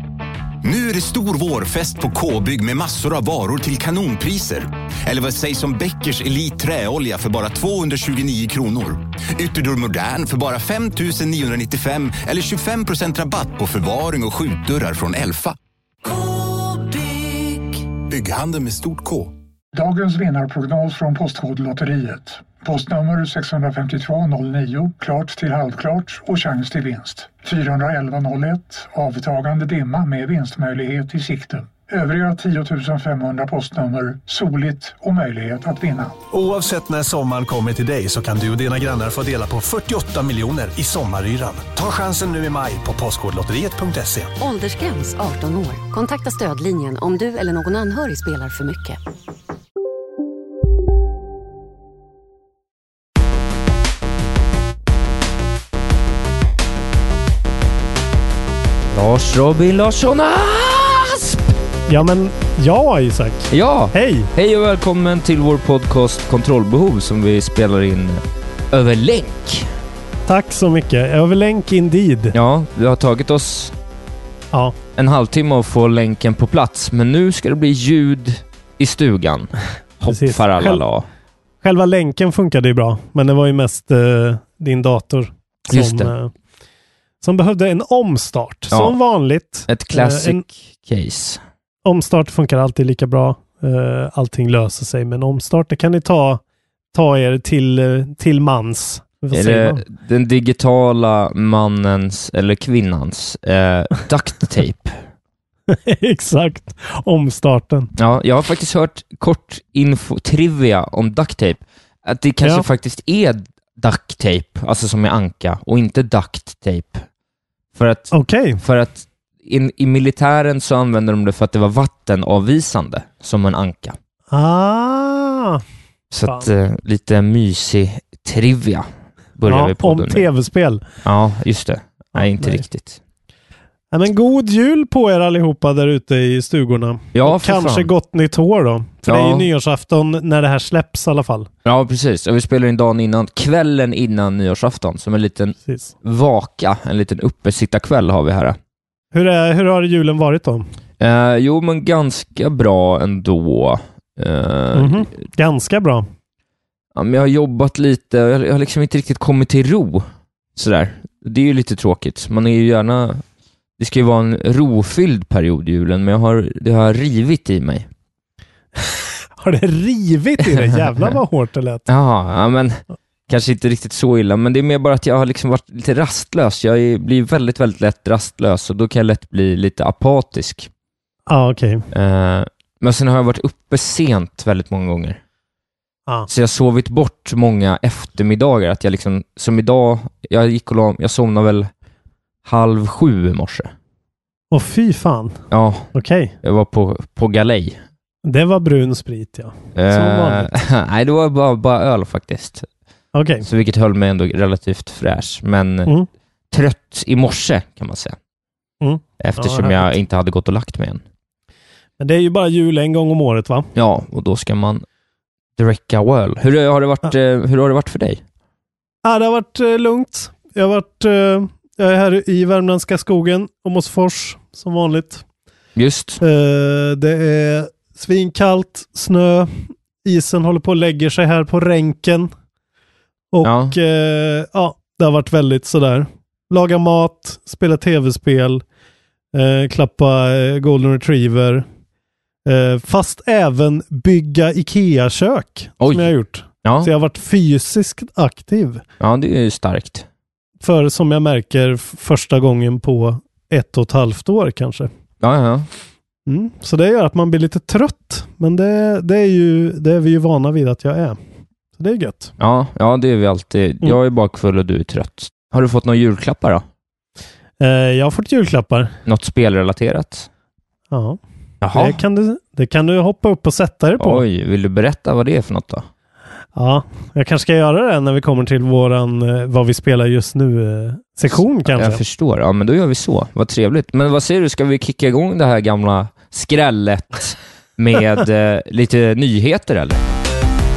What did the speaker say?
Nu är det stor vårfest på K-bygg med massor av varor till kanonpriser. Eller vad sägs om Bäckers Elite Träolja för bara 229 kronor? Ytterdörr Modern för bara 5 995 eller 25 rabatt på förvaring och skjutdörrar från Elfa. K-bygg. Bygghandeln med stort K. Dagens vinnarprognos från Postkodlotteriet. Postnummer 65209, klart till halvklart och chans till vinst. 41101, avtagande dimma med vinstmöjlighet i sikte. Övriga 10 500 postnummer, soligt och möjlighet att vinna. Oavsett när sommaren kommer till dig så kan du och dina grannar få dela på 48 miljoner i sommaryran. Ta chansen nu i maj på Postkodlotteriet.se. Åldersgräns 18 år. Kontakta stödlinjen om du eller någon anhörig spelar för mycket. Lars Robin Larsson Asp! Ja men, ja Isak. Ja! Hej! Hej och välkommen till vår podcast Kontrollbehov som vi spelar in över länk. Tack så mycket. Över länk indeed. Ja, det har tagit oss Ja. en halvtimme att få länken på plats, men nu ska det bli ljud i stugan. Hopp Precis. faralala. Själva länken funkade ju bra, men det var ju mest eh, din dator som, Just det. eh, som behövde en omstart. Ja. Som vanligt. Ett classic Eh, en case. omstart funkar alltid lika bra. Eh, allting löser sig, men omstart, det kan ni ta, ta er till, eh, till mans. Vad Är säger det man? den digitala mannens, eller kvinnans, eh, duct tape? Exakt. Omstarten. Ja, jag har faktiskt hört kort info, trivia om duct tape. Att det kanske Ja. faktiskt är duct tape, alltså som i anka, och inte duct tape. För att, Okej. för att in, i militären så använde de det för att det var vattenavvisande, som en anka. Ah. Så Fan. att, eh, lite mysig trivia börjar vi Ja, på om tv-spel. Ja, just det. Nej, inte nej. riktigt. Ja, men god jul på er allihopa där ute i stugorna. Ja, och för kanske fan. gott nytt år då. För det är Ja. ju nyårsafton när det här släpps i alla fall. Ja, precis. Och vi spelar in dagen innan, kvällen innan nyårsafton, som en liten Precis. vaka, en liten uppesittarkväll har vi här. Hur, är, hur har julen varit då? Eh, jo, men ganska bra ändå. Eh, Mhm. Ganska bra. ja, men jag har jobbat lite, jag, jag har liksom inte riktigt kommit till ro. Sådär. Det är ju lite tråkigt. Man är ju gärna... Det ska ju vara en rofylld period i julen, men jag har, det har rivit i mig. Har det rivit i det? Jävlar vad hårt det lät. Ja, ja, men kanske inte riktigt så illa, men det är mer bara att jag har liksom varit lite rastlös. Jag är, blir väldigt, väldigt lätt rastlös och då kan jag lätt bli lite apatisk. Ja, okej. Eh, men sen har jag varit uppe sent väldigt många gånger. Ja. Så jag har sovit bort många eftermiddagar. Att jag liksom, som idag, jag gick och la, jag somnade väl halv sju i morse. Och fy fan. Ja, Okej. jag var på, på galej. Det var brun sprit ja. Eh, vanligt. nej, det var bara, bara öl faktiskt. Okej. Så vilket höll mig ändå relativt fräsch. Men Mm. trött i morse kan man säga. Mm. Eftersom Ja, jag härligt. inte hade gått och lagt mig än. Men det är ju bara jul en gång om året va? Ja, och då ska man dricka öl. Hur har det varit, eh, hur har det varit för dig? Ja, det har varit eh, lugnt. Jag har varit... Eh, jag är här i värmländska skogen, Åmotfors, som vanligt. Just. Eh, det är svinkallt, snö, isen håller på att lägga sig här på ränken. Och Ja. ja, eh, ja det har varit väldigt sådär. Laga mat, spela tv-spel, eh, klappa eh, golden retriever. Eh, fast även bygga IKEA-kök Oj. som jag har gjort. Ja, Så jag har varit fysiskt aktiv. ja det är ju starkt. För som jag märker f- första gången på ett och ett halvt år kanske. Ja, ja, ja. Mm. Så det gör att man blir lite trött. Men det, det, är ju, det är vi ju vana vid att jag är. Så det är gött. Ja, ja det är vi alltid. Mm. Jag är bakfull och du är trött. Har du fått några julklappar då? Eh, jag har fått julklappar. Något spelrelaterat? Ja. Det, kan du, det kan du hoppa upp och sätta dig på. Oj, vill du berätta vad det är för något då? Ja, jag kanske ska göra det när vi kommer till våran eh, vad vi spelar just nu-sektion kanske. Jag förstår. Ja, men då gör vi så. Vad trevligt. Men vad säger du, ska vi kicka igång det här gamla skrället med eh, lite nyheter eller?